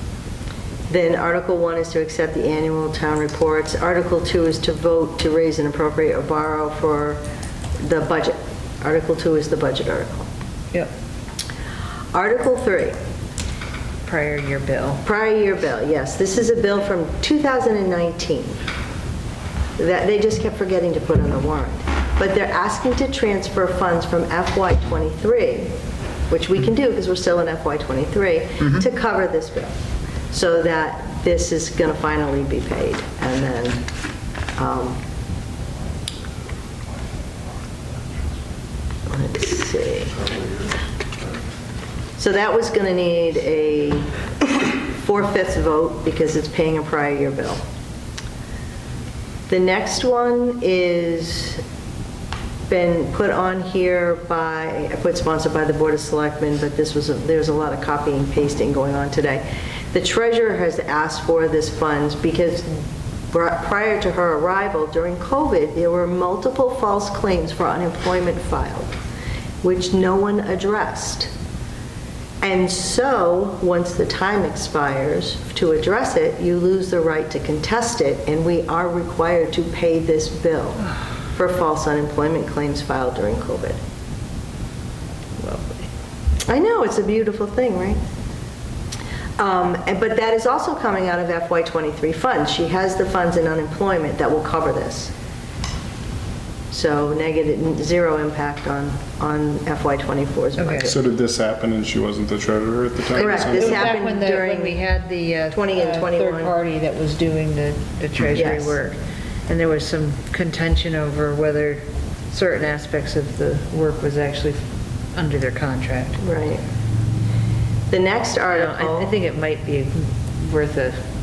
Then Article 1 is to accept the annual town reports. Article 2 is to vote to raise and appropriate or borrow for the budget. Article 2 is the budget article. Yep. Article 3, Prior year bill. prior year bill, yes, this is a bill from 2019 that they just kept forgetting to put on the warrant. But they're asking to transfer funds from FY '23, which we can do because we're still in FY '23, to cover this bill, so that this is going to finally be paid. And then, um, let's see. So that was going to need a four-fifths vote because it's paying a prior year bill. The next one is been put on here by, I put sponsored by the Board of Selectmen, but this was, a- there's a lot of copying and pasting going on today. The treasurer has asked for this funds because bri- prior to her arrival during COVID, there were multiple false claims for unemployment filed, which no one addressed. And so, once the time expires to address it, you lose the right to contest it, and we are required to pay this bill for false unemployment claims filed during COVID. I know, it's a beautiful thing, right? Um, and- But that is also coming out of FY '23 funds. She has the funds in unemployment that will cover this. So negative, zero impact on, on FY '24's Okay. budget. So did this happen and she wasn't the treasurer at the time? Correct, So- this It was back happened when the- during When we had the. uh, 20 and uh, 21. Third party that was doing the the treasury Yes. work. And there was some contention over whether certain aspects of the work was actually under their contract. Right. The next Now, article. I I think it might be worth a